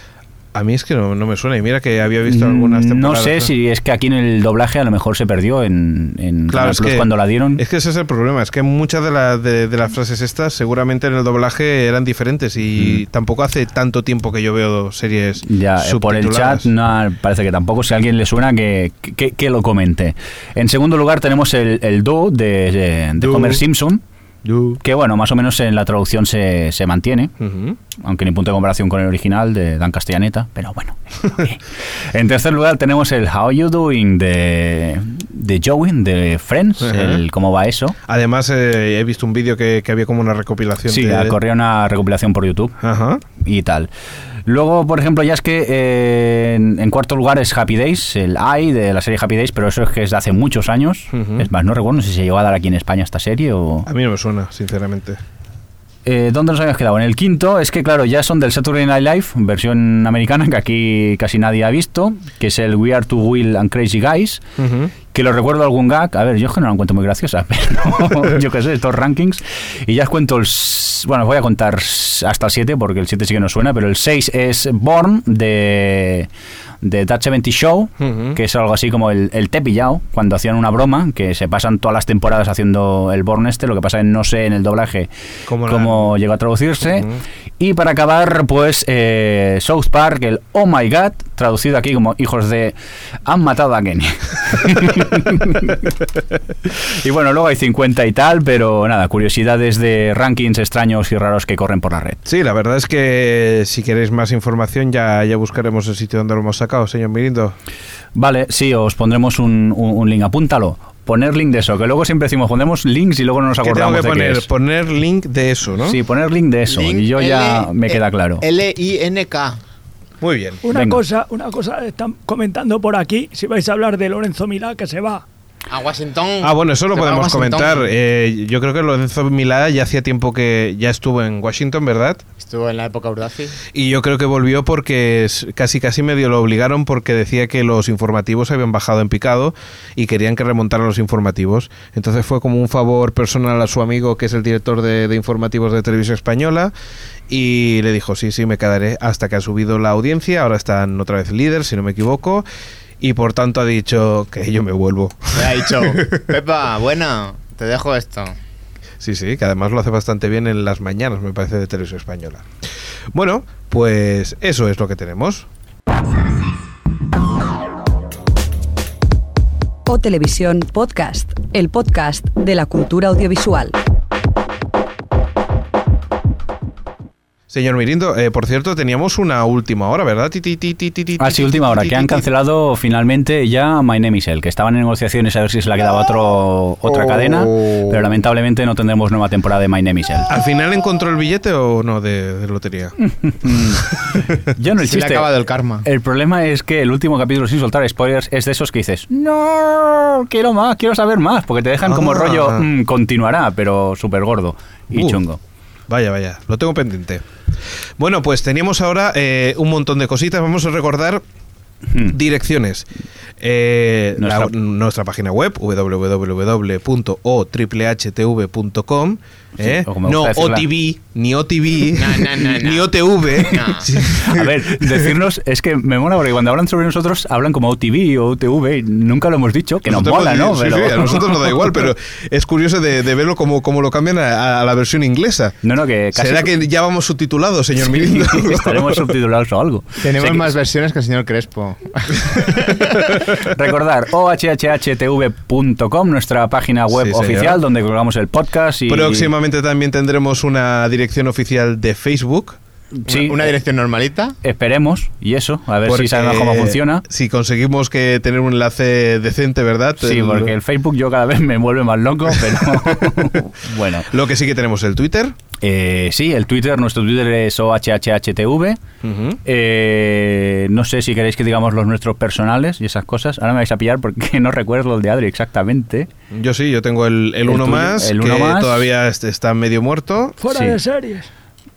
A mí es que no, no me suena. Y mira que había visto algunas Mm, no temporadas. sé si es que aquí en el doblaje a lo mejor se perdió en, en Canal Claro, es Plus que, cuando la dieron. es que ese es el problema. Es que muchas de, la- de- de las frases estas seguramente en el doblaje eran diferentes y tampoco hace tanto tiempo que yo veo series Mm. Ya, eh, por el subtituladas. chat no, parece que tampoco. Si a alguien le suena, que, que, que lo comente. En segundo lugar tenemos el, el Do de, de, de Do. Homer Simpson. You. Que bueno, más o menos en la traducción se, se mantiene, Ujú. aunque ni punto de comparación con el original de Dan Castellaneta, pero bueno. ok. en tercer lugar tenemos el How You Doing de, de Joey, de Friends, Ajá. el cómo va eso. Además, eh, he visto un vídeo que, que había como una recopilación. Sí, de... corría una recopilación por YouTube Ajá. y tal. Luego, por ejemplo, ya es que eh, en, en cuarto lugar es Happy Days, el I de la serie Happy Days, pero eso es que es de hace muchos años. Ujú. Es más, no recuerdo si se llegó a dar aquí en España esta serie o... A mí no me suena, sinceramente. Eh, ¿Dónde nos habíamos quedado? En el quinto, es que claro, ya son del Saturday Night Live, versión americana, que aquí casi nadie ha visto, que es el We Are Two Will and Crazy Guys, Ujú. que lo recuerdo algún gag, a ver, yo es que no lo encuentro muy graciosa, pero yo qué sé, estos rankings, y ya os cuento el... s- Bueno, os voy a contar s- hasta el 7, porque el 7 sí que nos suena, pero el 6 es Born de, de That 70 Show, Ujú. que es algo así como el, el te he pillado, cuando hacían una broma, que se pasan todas las temporadas haciendo el Born este, lo que pasa es que no sé en el doblaje Cómo cómo, la- llegó a traducirse. Ujú. Y para acabar, pues eh, South Park, el Oh My God, traducido aquí como hijos de han matado a Kenny. y bueno, luego hay 50 y tal, pero nada, curiosidades de rankings extraños y raros que corren por la red. Sí, la verdad es que si queréis más información ya, ya buscaremos el sitio donde lo hemos sacado, señor Mirindo. Vale, sí, os pondremos un, un- un link, apúntalo. Poner link de eso, que luego siempre decimos pondremos links y luego no nos Que tengo acordamos que de qué poner, es. poner link de eso, ¿no? Sí, poner link de eso. y yo ya Link me L- queda claro. L-I-N-K. Muy bien. Una Venga. cosa, una cosa están comentando por aquí, si vais a hablar de Lorenzo Milá que se va. A Washington. Ah, bueno, eso lo Se va a podemos Washington. comentar. Eh, yo creo que Lorenzo Milá ya hacía tiempo que ya estuvo en Washington, ¿verdad? Estuvo en la época Urdaci. Y yo creo que volvió porque es- casi casi medio lo obligaron porque decía que los informativos habían bajado en picado y querían que remontaran los informativos. Entonces fue como un favor personal a su amigo que es el director de, de informativos de Televisión Española y le dijo, sí, sí, me quedaré hasta que ha subido la audiencia. Ahora están otra vez líder, si no me equivoco. Y por tanto ha dicho que yo me vuelvo. Le ha dicho, Pepa, bueno, te dejo esto. Sí, sí, que además lo hace bastante bien en las mañanas, me parece, de Televisión Española. Bueno, pues eso es lo que tenemos. O Televisión Podcast, el podcast de la cultura audiovisual. Señor Mirindo, eh, por cierto, teníamos una última hora, ¿verdad? Ti, ti, ti, ti, ti, ti, Ah, ti, sí, ti, última hora, ti, que ti, han ti. cancelado finalmente ya My Name is Hell, que estaban en negociaciones a ver si se la quedaba otro, otra Oh. cadena, pero lamentablemente no tendremos nueva temporada de My Name is Hell. ¿Al final encontró el billete o no de, de lotería? Mm. Yo no el Se le ha chiste. acabado el karma. El problema es que el último capítulo sin soltar spoilers es de esos que dices, no, quiero más, quiero saber más, porque te dejan como Ah. rollo, "Mm, continuará, pero súper gordo y Uh. chungo. Vaya, vaya, lo tengo pendiente. Bueno, pues teníamos ahora eh, un montón de cositas. Vamos a recordar Mm. direcciones. Eh, la- nuestra... Nuestra- página web, www.otriplehtv.com. ¿eh? o como me No gusta decirla. OTV, ni OTV, No, no, no, no. ni OTV. No. Sí. A ver, decirnos, es que me mola porque cuando hablan sobre nosotros hablan como OTV o OTV, y nunca lo hemos dicho, que nos Nosotros mola, ¿no? sí, Pero- sí, a nosotros nos da igual, pero es curioso de, de verlo como, como lo cambian a, a la versión inglesa. No, no, que casi ¿Será que ya vamos subtitulados, señor Mirindo? estaremos subtitulados o algo. Tenemos Sé que- más versiones que el señor Crespo. Recordar ohhtv.com, nuestra página web Sí, señor. oficial donde colgamos el podcast y Próximamente también tendremos una dirección oficial de Facebook. Sí, Una dirección normalita. esperemos y eso, a ver porque si sabemos cómo funciona. Si conseguimos que tener un enlace decente, ¿verdad? Sí, El- porque el Facebook yo cada vez me vuelve más loco, pero bueno. Lo que sí que tenemos el Twitter. Eh, sí, el Twitter, nuestro Twitter es ohhtv. Eh, no sé si queréis que digamos los nuestros personales y esas cosas. Ahora me vais a pillar porque no recuerdo el de Adri exactamente. Yo sí, yo tengo el, el El uno tuyo, más, el uno que más. todavía est- está medio muerto. Fuera Sí. de series.